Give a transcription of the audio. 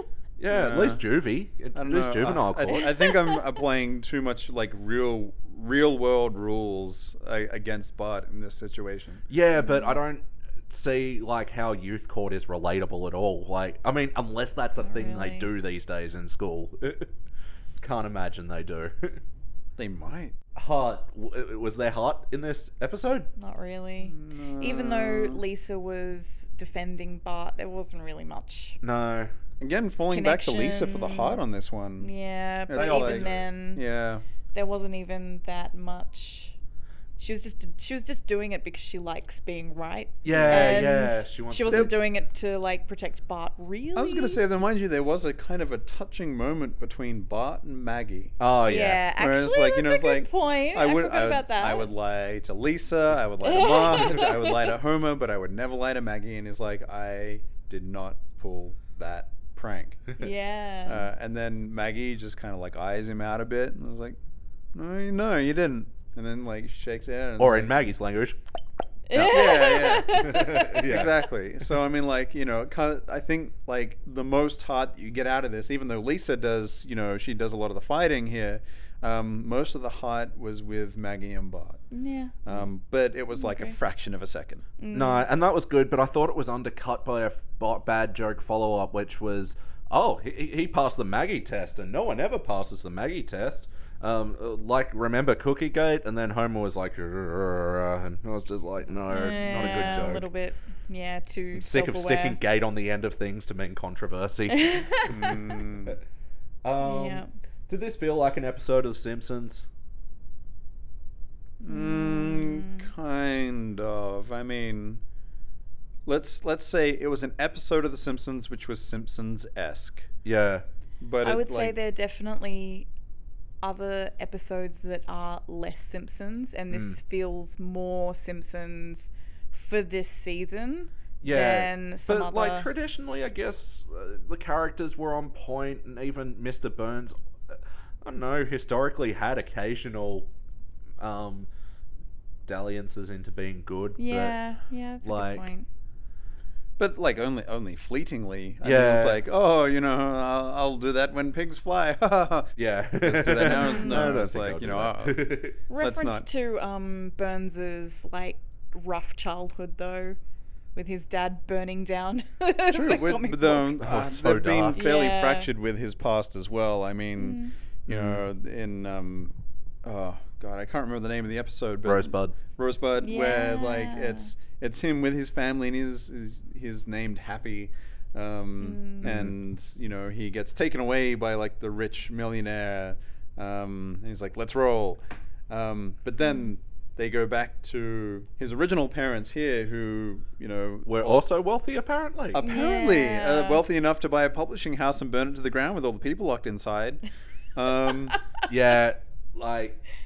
Yeah, at Yeah. least juvie, at I don't least know. juvenile I, I- court. I, think I'm applying too much like real real world rules uh, against Bart in this situation. yeah, but I don't see like how youth court is relatable at all. Like, I mean, unless that's a thing they really. do these days in school. Can't imagine they do. They might. heart w- uh, was there heart in this episode? Not really. Even though Lisa was defending Bart, there wasn't really much. No. Again, falling back to Lisa for the Connection. heart on this one. Yeah, but It's even like- then, Yeah. there wasn't even that much. She was just she was just doing it because she likes being right. Yeah, and yeah. She wants. She to- wasn't doing it to like protect Bart. Really? I was gonna say though, mind you, there was a kind of a touching moment between Bart and Maggie. Oh Yeah, yeah. Whereas, actually, like you know, that's it's a good like point. I, would, forgot would, about that. I would lie to Lisa. I would lie to Marge. I would lie to Homer, but I would never lie to Maggie. And he's like, I did not pull that prank. Yeah. Uh, and then Maggie just kind of like eyes him out a bit, and I was like, No, you- no, you didn't. And then like shakes it. And Or in Maggie's language. yeah, Yeah. Exactly. So I mean, like you know, it kind of- I think like the most heart that you get out of this, even though Lisa does, you know, she does a lot of the fighting here. Um, most of the heart was with Maggie and Bart, yeah. um, but it was like a Okay. fraction of a second. Mm. No, and that was good, but I thought it was undercut by a f- b- bad joke follow up, which was, oh, he- he, he passed the Maggie test, and no one ever passes the Maggie test. Um, uh, like remember Cookie Gate, and then Homer was like, "Rrrr," and I was just like, no, not a Yeah, good joke. A little bit. Yeah, too. Sick of self-aware. sticking gate on the end of things to mean controversy. Mm, um, Yeah. Did this feel like an episode of The Simpsons? mm, kind of. I mean, let's let's say it was an episode of The Simpsons, which was Simpsons esque. Yeah. But I it, would say like- there are definitely other episodes that are less Simpsons, and this Mm. feels more Simpsons for this season. Yeah, than some but like other- traditionally, I guess uh, the characters were on point, and even Mr. Burns, uh, I don't know, historically had occasional um, dalliances into being good. Yeah, yeah, that's like- a good point. But like only only fleetingly. I mean, Yeah. it's like, oh, you know, I'll, I'll do that when pigs fly. but, yeah. Let's do that now. It's- I no, don't it's think like, I'll you do know, uh, that. Let's Reference not- to um, Burns's like rough childhood though, with his dad burning down. True, the with, comic but book. though, book. uh, Oh, so they've dark. been fairly Yeah. Mm. fractured with his past as well. I mean, you know, in um, oh god, I can't remember the name of the episode, but Rosebud. Rosebud, where like Yeah. it's it's him with his family and he's he's, he's named Happy, um, Mm. and you know he gets taken away by like the rich millionaire, um, and he's like, let's roll, um, but then. They go back to his original parents here, who you know We're also wealthy, apparently. apparently uh, Yeah. wealthy enough to buy a publishing house and burn it to the ground with all the people locked inside. Um, yeah, like